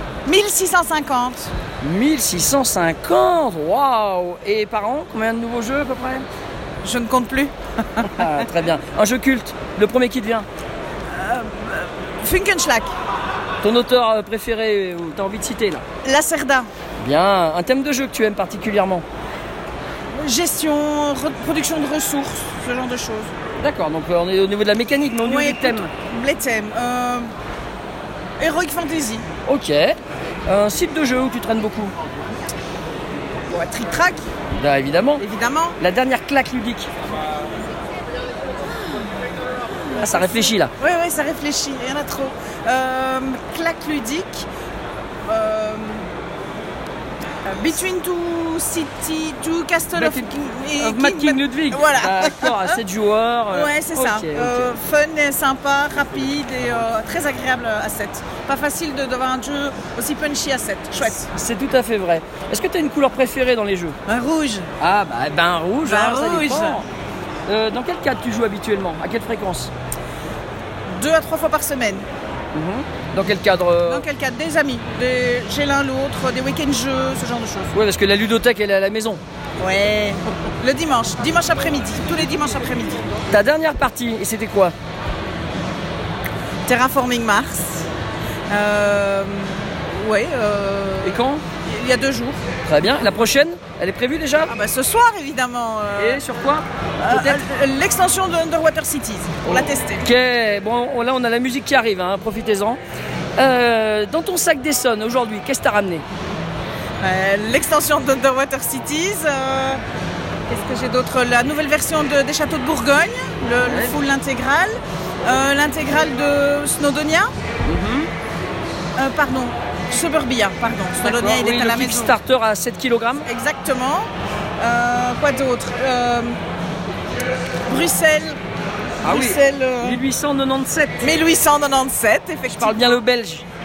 1650. 1650 Waouh Et par an, combien de nouveaux jeux à peu près Je ne compte plus. Ah, Très bien. Un jeu culte, le premier qui te vient. Funkenschlag, Ton auteur euh, préféré euh, ou t'as envie de citer là Lacerda, Bien. Un thème de jeu que tu aimes particulièrement gestion, production de ressources, ce genre de choses. D'accord, donc euh, on est au niveau de la mécanique, mais au niveau Oui, des thèmes. Les thèmes. euh, Heroic Fantasy, Ok. Un site de jeu où tu traînes beaucoup bon, Trick Track, Bah évidemment. évidemment. La dernière claque ludique. Ah, ça réfléchit là. Oui, oui, ça réfléchit, il y en a trop. Euh, claque ludique. euh, Between Two City, Two Castle of, Between- et Euh, King- Matt King Ludwig. Voilà. D'accord, à 7 joueurs. euh, Ouais, c'est ok, ça. ok. Euh, fun et sympa, rapide et euh, très agréable à 7. Pas facile de d'avoir un jeu aussi punchy à 7. Chouette. C'est tout à fait vrai. Est-ce que tu as une couleur préférée dans les jeux Un rouge. Ah, bah, ben rouge. Ben alors, ça rouge. dépend. Euh, dans quel cadre tu joues habituellement À quelle fréquence Deux à trois fois par semaine. Dans quel cadre euh, Dans quel cas Des amis. Des... J'ai l'un l'autre, des week-ends jeux, ce genre de choses. Ouais, parce que la ludothèque, elle est à la maison. Ouais. Le dimanche. Dimanche après-midi. Tous les dimanches après-midi. Ta dernière partie, et c'était quoi Terraforming Mars. Euh, ouais, euh, Et quand il y a deux jours. Très bien. La prochaine, elle est prévue déjà Ah bah ce soir évidemment. euh, Et sur quoi euh, peut-être Oh. euh, L'extension de Underwater Cities pour la tester. Ok, bon, on- là on a la musique qui arrive, hein, profitez-en. Euh, dans ton sac d'Essonne aujourd'hui, qu'est-ce que t'as ramené Euh, L'extension d'Underwater Cities. euh, Qu'est-ce que j'ai d'autre La nouvelle version de- des châteaux de Bourgogne, le, le Ouais. full intégral. Euh, L'intégrale de Snowdonia. Mhm. Euh, pardon, Suburbia, pardon. Snowdonia il Oui, est à le la maison. Kickstarter à 7 kg. Exactement. Euh, quoi d'autre Euh, Bruxelles. Ah oui. Bruxelles. euh, 1897. 1897, effectivement. Je parle bien le belge.